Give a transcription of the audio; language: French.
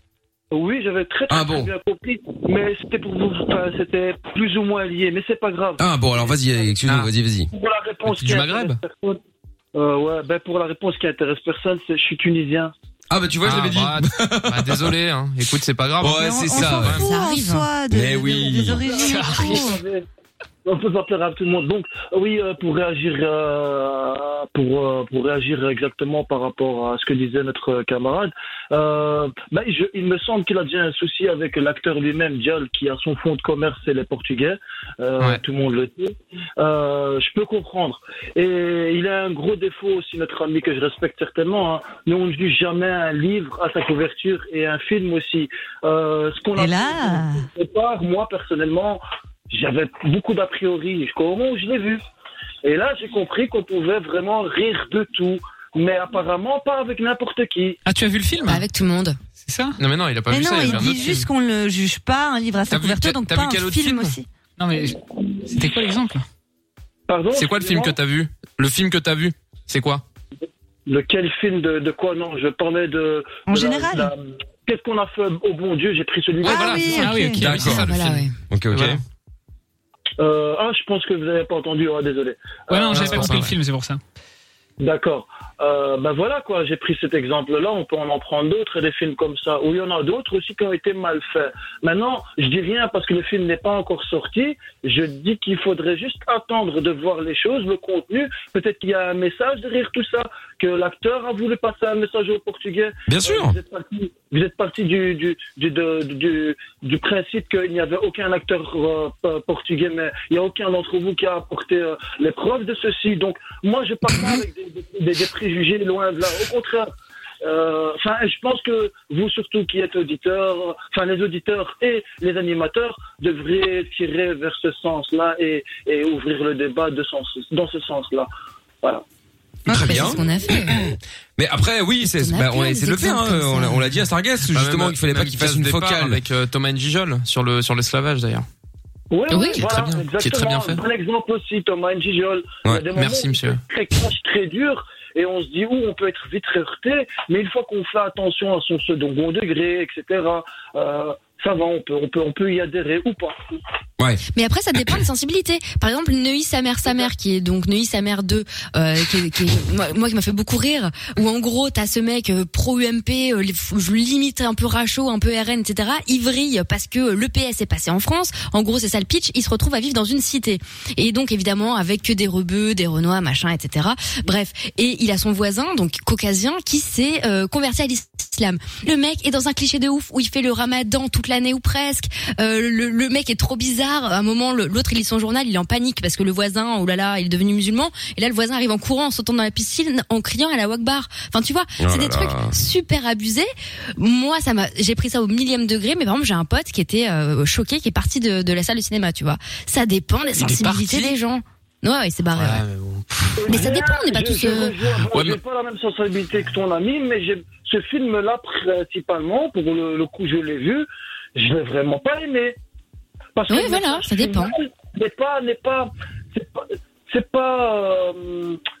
Oui, j'avais très, très, Ah bon. très bien compris, mais c'était pour vous, enfin, c'était plus ou moins lié, mais c'est pas grave. Ah bon alors vas-y, excuse-nous, vas-y, vas-y. Pour la réponse Du qui Maghreb intéresse personne, euh, ouais, ben pour la réponse qui intéresse personne, c'est je suis tunisien. Ah bah tu vois, je Ah, l'avais dit. bah, bah, désolé, hein. écoute, c'est pas grave. Ouais, hein. c'est ça. ouais. Fou en hein. arrive, soi de- Mais de- oui. des origines. Ça On peut s'en plaire à tout le monde. Donc, oui, euh, pour réagir, euh, pour, euh, pour réagir exactement par rapport à ce que disait notre camarade, euh, ben, je- il me semble qu'il a déjà un souci avec l'acteur lui-même, Dial, qui a son fonds de commerce, c'est les Portugais. Euh, Tout le monde le sait. Euh, je peux comprendre. Et il a un gros défaut aussi, notre ami, que je respecte certainement. Hein. Nous, on ne juge jamais un livre à sa couverture et un film aussi. Euh, ce qu'on a Et là au départ, moi personnellement, j'avais beaucoup d'a priori jusqu'au moment où je l'ai vu. Et là, j'ai compris qu'on pouvait vraiment rire de tout, mais apparemment pas avec n'importe qui. Ah, tu as vu le film Bah, Avec tout le monde. C'est ça Non, mais non, il a pas Mais vu non, ça. il dit juste qu'on le juge pas un livre à sa T'as vu couverture, quel- donc t'as pas vu un quel film, autre film aussi. Non, mais c'était quoi l'exemple Pardon C'est quoi le film que t'as vu Le film que t'as vu, c'est quoi De quel film De, de quoi Non, je parlais de. En de la- général de la- Qu'est-ce qu'on a fait au bon Dieu J'ai pris celui-là. Ah voilà, oui, c'est ça. Ah oui, ok, oui, c'est ça le Voilà, film. ouais. Ok, ok. Euh, ah, je pense que vous n'avez pas entendu. Ah, désolé. Ouais, non, Euh, Ah, j'avais pas compris le film, c'est pour ça. D'accord. Euh, ben voilà quoi, j'ai pris cet exemple-là, on peut en en prendre d'autres, des films comme ça, ou il y en a d'autres aussi qui ont été mal faits. Maintenant, je dis rien parce que le film n'est pas encore sorti, je dis qu'il faudrait juste attendre de voir les choses, le contenu, peut-être qu'il y a un message derrière tout ça. que l'acteur a voulu passer un message aux Portugais. Euh, Bien sûr. Vous êtes parti, vous êtes parti du, du, du, de- du, du principe qu'il n'y avait aucun acteur euh, p- portugais, mais il n'y a aucun d'entre vous qui a apporté euh, les preuves de ceci. Donc, moi, je parle pas avec des, des- des préjugés loin de là. Au contraire. Euh, Enfin, je pense que vous surtout qui êtes auditeurs, enfin les auditeurs et les animateurs devriez tirer vers ce sens-là et, et ouvrir le débat de sens, dans ce sens-là. Voilà. Très bien. Mais après, oui, c'est, bah, on a essayé de le faire. hein. On l'a- on l'a dit à Starguest, Bah, justement, même- qu'il fallait pas même qu'il fasse phase une de départ focale. Avec euh, Thomas Njijol sur le sur l'esclavage d'ailleurs. Oui, Oui, qui est très bien- qui est très bien fait. Un bon exemple aussi, Thomas Njijol. Il y a des moments Merci, où monsieur. c'est Très cash, très dur. Et on se dit, où on peut être vite heurté, mais une fois qu'on fait attention à son second degré, etc., euh, ça va, on peut, on, peut, on peut y adhérer ou pas. Ouais. Mais après, ça dépend des sensibilités. Par exemple, Neuilly, sa mère, sa mère, qui est donc Neuilly, sa mère 2, euh, qui, est- qui est- moi, moi, qui m'a fait beaucoup rire, où en gros, t'as ce mec euh, pro-UMP, euh, li- f- limite un peu rachot, un peu RN, etc., ivrille parce que le PS est passé en France. En gros, c'est ça le pitch, il se retrouve à vivre dans une cité. Et donc, évidemment, avec que des rebeux, des renois, machin, etc. Bref. Et il a son voisin, donc caucasien, qui s'est euh, converti à l'islam. Le mec est dans un cliché de ouf où il fait le ramadan toute l'année ou presque. Euh, le, le mec est trop bizarre. À un moment, le- l'autre, il lit son journal, il est en panique parce que le voisin, oh là là, il est devenu musulman. Et là, le voisin arrive en courant, en sautant dans la piscine, en criant à la wakbar. Enfin, tu vois, Oh c'est là des là. trucs super abusés. Moi, ça m'a, j'ai pris ça au millième degré, mais par exemple, j'ai un pote qui était euh, choqué, qui est parti de, de la salle de cinéma, tu vois. Ça dépend des est sensibilités des gens. Ouais, ouais, il s'est barré. ouais. Mais ça dépend, on n'est pas Je- tous, je euh, rejoins- moi, j'ai pas la même sensibilité que ton ami, mais j'ai- ce film-là, principalement, pour le, le coup, je l'ai vu, je l'ai vraiment pas aimé. Parce Oui, le voilà, message ça dépend. final N'est pas, n'est pas, c'est pas, c'est pas, euh,